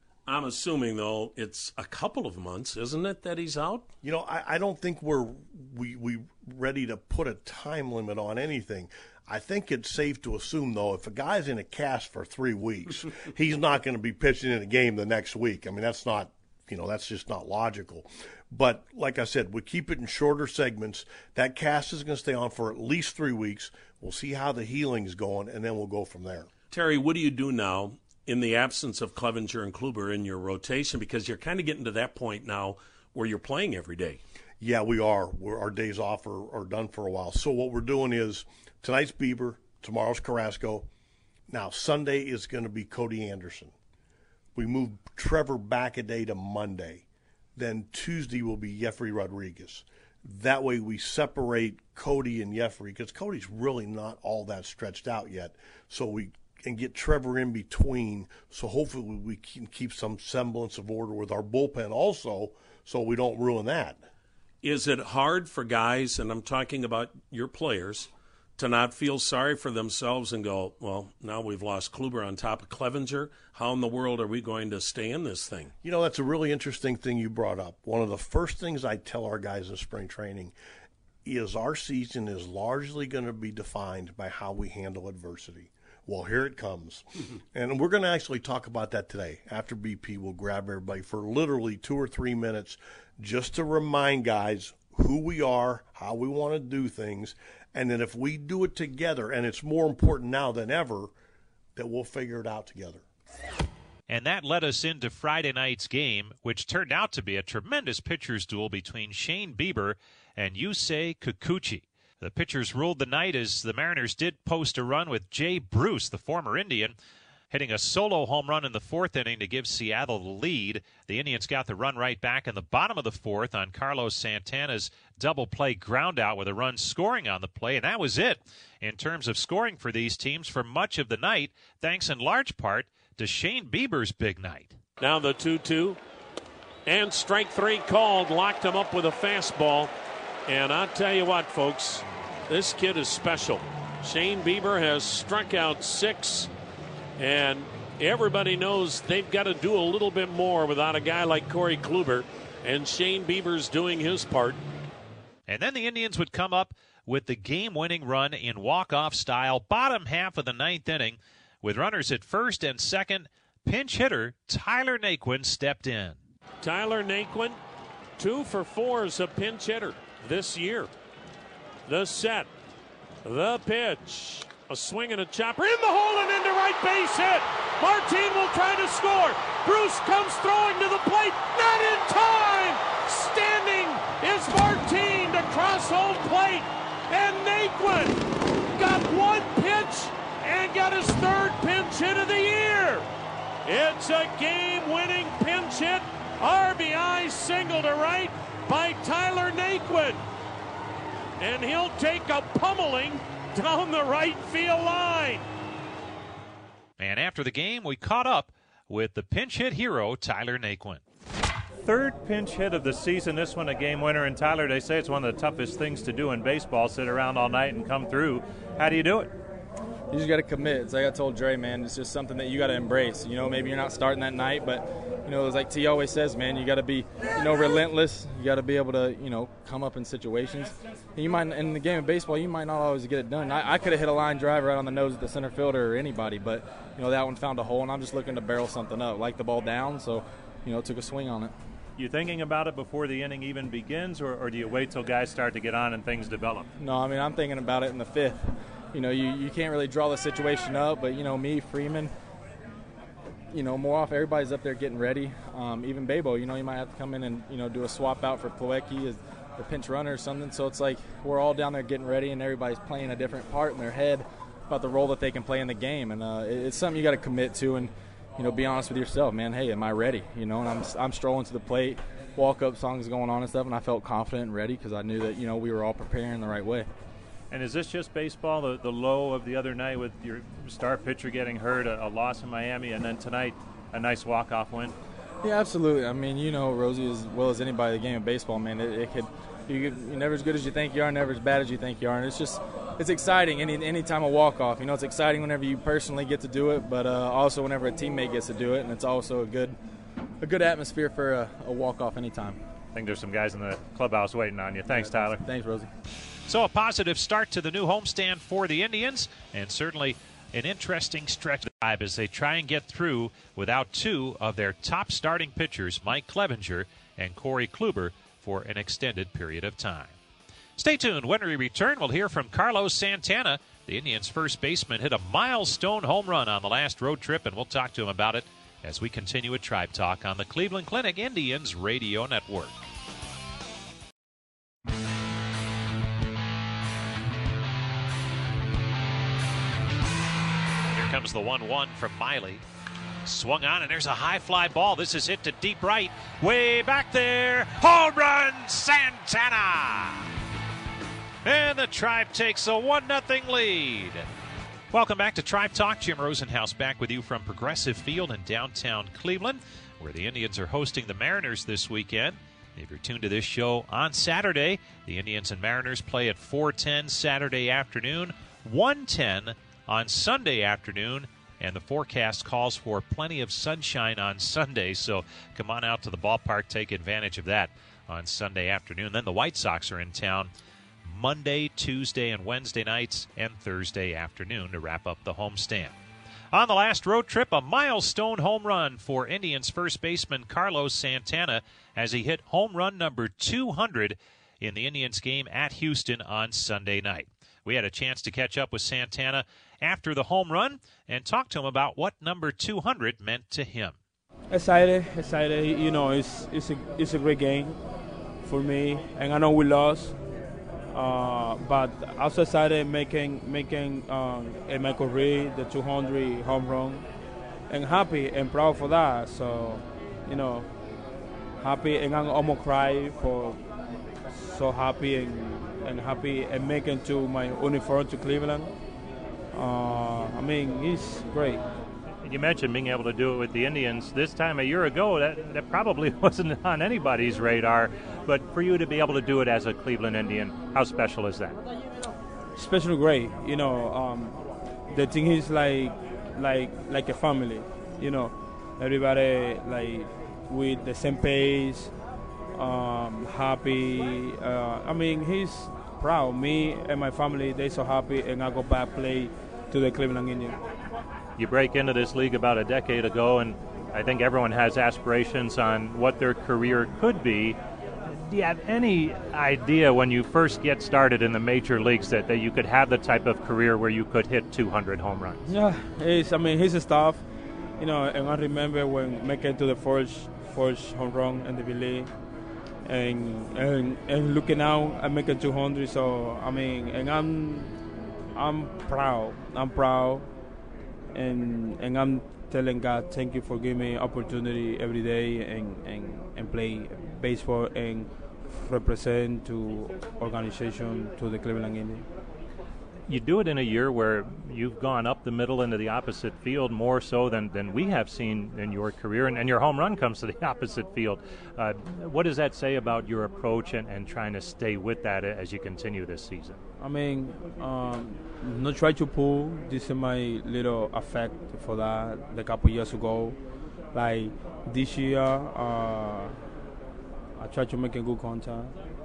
I'm assuming though it's a couple of months, isn't it, that he's out? You know, I, I don't think we're we we ready to put a time limit on anything. I think it's safe to assume though, if a guy's in a cast for three weeks, he's not going to be pitching in a game the next week. I mean, that's not you know that's just not logical. But like I said, we keep it in shorter segments. That cast is going to stay on for at least three weeks. We'll see how the healing's going, and then we'll go from there. Terry, what do you do now in the absence of Clevinger and Kluber in your rotation because you're kind of getting to that point now where you're playing every day. Yeah, we are. We're, our days off are, are done for a while. So what we're doing is tonight's Bieber, tomorrow's Carrasco. Now Sunday is going to be Cody Anderson. We move Trevor back a day to Monday. Then Tuesday will be Jefry Rodriguez. That way we separate Cody and Jefry because Cody's really not all that stretched out yet. So we and get Trevor in between. So hopefully we can keep some semblance of order with our bullpen also, so we don't ruin that. Is it hard for guys, and I'm talking about your players, to not feel sorry for themselves and go, well, now we've lost Kluber on top of Clevinger. How in the world are we going to stay in this thing? You know, that's a really interesting thing you brought up. One of the first things I tell our guys in spring training is our season is largely going to be defined by how we handle adversity. Well, here it comes. and we're going to actually talk about that today. After BP, we'll grab everybody for literally two or three minutes just to remind guys who we are, how we want to do things, and that if we do it together, and it's more important now than ever, that we'll figure it out together. And that led us into Friday night's game, which turned out to be a tremendous pitcher's duel between Shane Bieber and Yusei Kikuchi. The pitchers ruled the night as the Mariners did post a run with Jay Bruce, the former Indian, hitting a solo home run in the fourth inning to give Seattle the lead. The Indians got the run right back in the bottom of the fourth on Carlos Santana's double play groundout with a run scoring on the play, and that was it in terms of scoring for these teams for much of the night, thanks in large part to Shane Bieber's big night. Now the 2 2. And strike three called, locked him up with a fastball. And I'll tell you what, folks, this kid is special. Shane Bieber has struck out six, and everybody knows they've got to do a little bit more without a guy like Corey Kluber, and Shane Bieber's doing his part. And then the Indians would come up with the game winning run in walk off style, bottom half of the ninth inning, with runners at first and second. Pinch hitter Tyler Naquin stepped in. Tyler Naquin Two for four as a pinch hitter this year. The set, the pitch, a swing and a chopper in the hole and into right base hit. Martin will try to score. Bruce comes throwing to the plate, not in time. Standing is Martin to cross home plate, and Naquin got one pitch and got his third pinch hit of the year. It's a game-winning pinch hit, RBI single to right by Tyler Naquin and he'll take a pummeling down the right field line. And after the game, we caught up with the pinch hit hero, Tyler Naquin. Third pinch hit of the season, this one a game winner. And Tyler, they say it's one of the toughest things to do in baseball sit around all night and come through. How do you do it? You just got to commit. It's like I told Dre, man, it's just something that you got to embrace. You know, maybe you're not starting that night, but you know, it's like T always says, man, you got to be, you know, relentless. You got to be able to, you know, come up in situations. And you might, in the game of baseball, you might not always get it done. I, I could have hit a line drive right on the nose of the center fielder or anybody, but you know that one found a hole, and I'm just looking to barrel something up, like the ball down. So, you know, took a swing on it. You thinking about it before the inning even begins, or, or do you wait till guys start to get on and things develop? No, I mean I'm thinking about it in the fifth. You know, you, you can't really draw the situation up, but you know me, Freeman, you know, Moroff. Everybody's up there getting ready. Um, even Babo, you know, you might have to come in and you know do a swap out for Plawecki as the pinch runner or something. So it's like we're all down there getting ready, and everybody's playing a different part in their head about the role that they can play in the game, and uh, it's something you got to commit to and you know be honest with yourself, man. Hey, am I ready? You know, and I'm I'm strolling to the plate, walk up songs going on and stuff, and I felt confident and ready because I knew that you know we were all preparing the right way. And is this just baseball, the, the low of the other night with your star pitcher getting hurt, a, a loss in Miami, and then tonight a nice walk-off win? Yeah, absolutely. I mean, you know, Rosie as well as anybody, the game of baseball, man, it, it could you you're never as good as you think you are, never as bad as you think you are, and it's just it's exciting any any time a walk off. You know, it's exciting whenever you personally get to do it, but uh, also whenever a teammate gets to do it, and it's also a good a good atmosphere for a, a walk off anytime. I think there's some guys in the clubhouse waiting on you. Thanks, Tyler. Thanks, Rosie. So a positive start to the new homestand for the Indians, and certainly an interesting stretch of as they try and get through without two of their top starting pitchers, Mike Clevinger and Corey Kluber, for an extended period of time. Stay tuned. When we return, we'll hear from Carlos Santana. The Indians' first baseman hit a milestone home run on the last road trip, and we'll talk to him about it as we continue with Tribe Talk on the Cleveland Clinic Indians Radio Network. The 1 1 from Miley. Swung on, and there's a high fly ball. This is hit to deep right. Way back there. Home run, Santana. And the Tribe takes a 1 0 lead. Welcome back to Tribe Talk. Jim Rosenhaus back with you from Progressive Field in downtown Cleveland, where the Indians are hosting the Mariners this weekend. If you're tuned to this show on Saturday, the Indians and Mariners play at 4:10 Saturday afternoon, 1:10 on Sunday afternoon. And the forecast calls for plenty of sunshine on Sunday. So come on out to the ballpark, take advantage of that on Sunday afternoon. Then the White Sox are in town Monday, Tuesday, and Wednesday nights, and Thursday afternoon to wrap up the homestand. On the last road trip, a milestone home run for Indians first baseman Carlos Santana as he hit home run number 200 in the Indians game at Houston on Sunday night. We had a chance to catch up with Santana after the home run and talk to him about what number 200 meant to him. Excited, excited. You know, it's it's a it's a great game for me, and I know we lost, uh, but I was excited making making um, a Michael Reed the 200 home run, and happy and proud for that. So, you know, happy and I'm almost cry for so happy and and happy and making to my uniform to Cleveland. Uh, I mean, he's great. You mentioned being able to do it with the Indians. This time a year ago, that, that probably wasn't on anybody's radar. But for you to be able to do it as a Cleveland Indian, how special is that? Special, great. You know, um, the thing is like, like, like a family. You know, everybody like with the same pace, um, happy. Uh, I mean, he's proud. Me and my family, they so happy, and I go back play to the Cleveland Indians. You break into this league about a decade ago, and I think everyone has aspirations on what their career could be. do you have any idea when you first get started in the major leagues that, that you could have the type of career where you could hit 200 home runs? Yeah, it's, I mean, his stuff, you know, and I remember when making to the first, first home run in the league, and, and and looking now, I make it 200. So I mean, and I'm I'm proud. I'm proud, and and I'm telling God, thank you for giving me opportunity every day and and and play baseball and represent to organization to the Cleveland Indians you do it in a year where you've gone up the middle into the opposite field more so than, than we have seen in your career, and, and your home run comes to the opposite field. Uh, what does that say about your approach and, and trying to stay with that as you continue this season? I mean, um, not try to pull. This is my little effect for that. a couple years ago, like this year, uh, I try to make a good contact